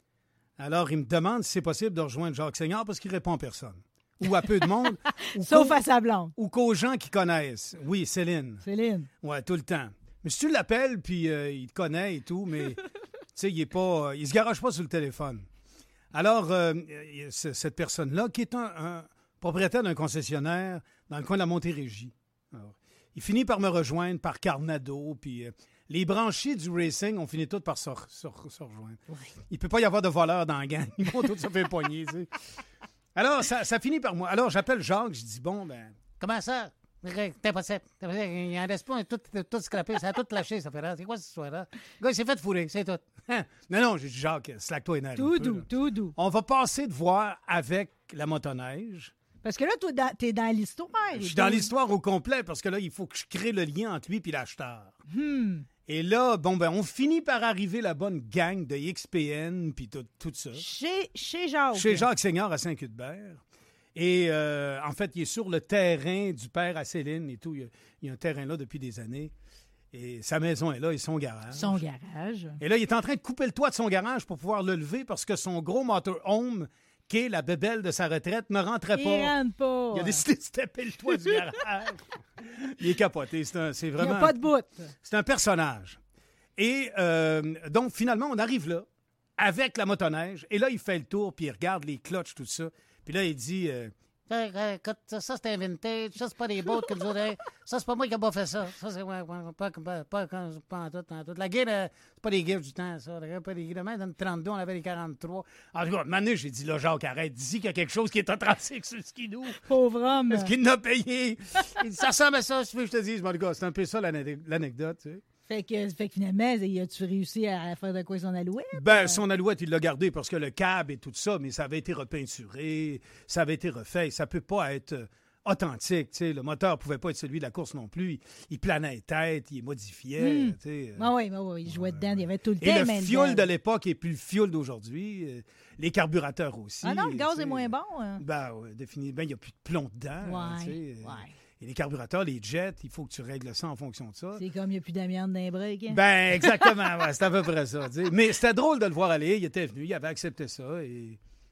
Alors, il me demande si c'est possible de rejoindre Jacques Seigneur parce qu'il répond à personne. Ou à peu de monde. ou Sauf à sa blonde. Ou qu'aux gens qui connaissent. Oui, Céline. Céline. Ouais, tout le temps. Mais si tu l'appelles, puis euh, il te connaît et tout, mais tu sais, il est pas, euh, il se garage pas sur le téléphone. Alors, euh, ce- cette personne-là, qui est un, un propriétaire d'un concessionnaire dans le coin de la Montérégie. Alors, il finit par me rejoindre par Carnado, puis euh, les branchies du racing ont fini toutes par se, re- se re- se rejoindre. Il peut pas y avoir de voleurs dans la gang. Ils vont tous se faire poigner. Alors, ça, ça finit par moi. Alors, j'appelle Jacques, je dis, bon, ben, Comment ça? C'est impossible. Il en reste pas, tout, tout scrappé, ça a tout lâché, ça fait là. C'est quoi cette histoire-là? Le gars, il s'est fait fourrer, c'est tout. Hein? Non, non, j'ai dit, Jacques, slack-toi les nerfs Tout peu, doux, là. tout doux. On va passer de voir avec la motoneige. Parce que là, toi, dans- t'es dans l'histoire. Je suis dans l'histoire au complet parce que là, il faut que je crée le lien entre lui et l'acheteur. Et là, bon, ben, on finit par arriver la bonne gang de XPN puis tout, tout ça. Chez, chez Jacques. Chez Jacques Seigneur à Saint-Cuthbert. Et euh, en fait, il est sur le terrain du père à Céline et tout. Il y a, il y a un terrain là depuis des années. Et sa maison est là et son garage. Son garage. Et là, il est en train de couper le toit de son garage pour pouvoir le lever parce que son gros motorhome, qui est la bébelle de sa retraite, ne rentrait Il pas. rentre pas. Il a décidé de se taper le toit du garage. Il est capoté. C'est c'est Il n'y vraiment. a pas de bout. C'est un personnage. Et euh, donc, finalement, on arrive là, avec la motoneige. Et là, il fait le tour, puis il regarde les clutches, tout ça. Puis là, il dit euh, Ça, écoute, ça, ça, c'est un vintage. Ça, c'est pas des bottes que nous autres. Ça, c'est pas moi qui ai pas fait ça. Ça, c'est ouais, pas, pas, pas, pas, pas en tout, en tout. La guide, euh, c'est pas des guides du temps, ça. La pas des. Même dans le 32, on avait les 43. En tout cas, maintenant, j'ai dit, là, Jacques, arrête. Dis qu'il y a quelque chose qui est authentique sur le skidoo. Pauvre homme. Est-ce qu'il n'a payé? Il dit, ça ressemble à ça, si tu veux que je te dise. Mon gars, c'est un peu ça l'ane- l'anecdote, tu sais. Fait que, fait que finalement, a-tu réussi à faire de quoi son alouette? Ben, son alouette, il l'a gardé parce que le cab et tout ça, mais ça avait été repeinturé, ça avait été refait. Ça peut pas être euh, authentique, tu sais. Le moteur pouvait pas être celui de la course non plus. Il, il planait tête, il modifiait. Ah oui, ah oui, il jouait dedans, il y avait tout le Et temps. le fioul de l'époque est plus le fioul d'aujourd'hui. euh, Les carburateurs aussi. Ah non, le gaz est moins bon. hein. Ben, ouais, définitivement, il n'y a plus de plomb dedans. Ouais, ouais. Et les carburateurs, les jets, il faut que tu règles ça en fonction de ça. C'est comme il n'y a plus d'amiante dans les hein? Ben, exactement, ouais, c'est à peu près ça. Mais c'était drôle de le voir aller. Il était venu, il avait accepté ça. Et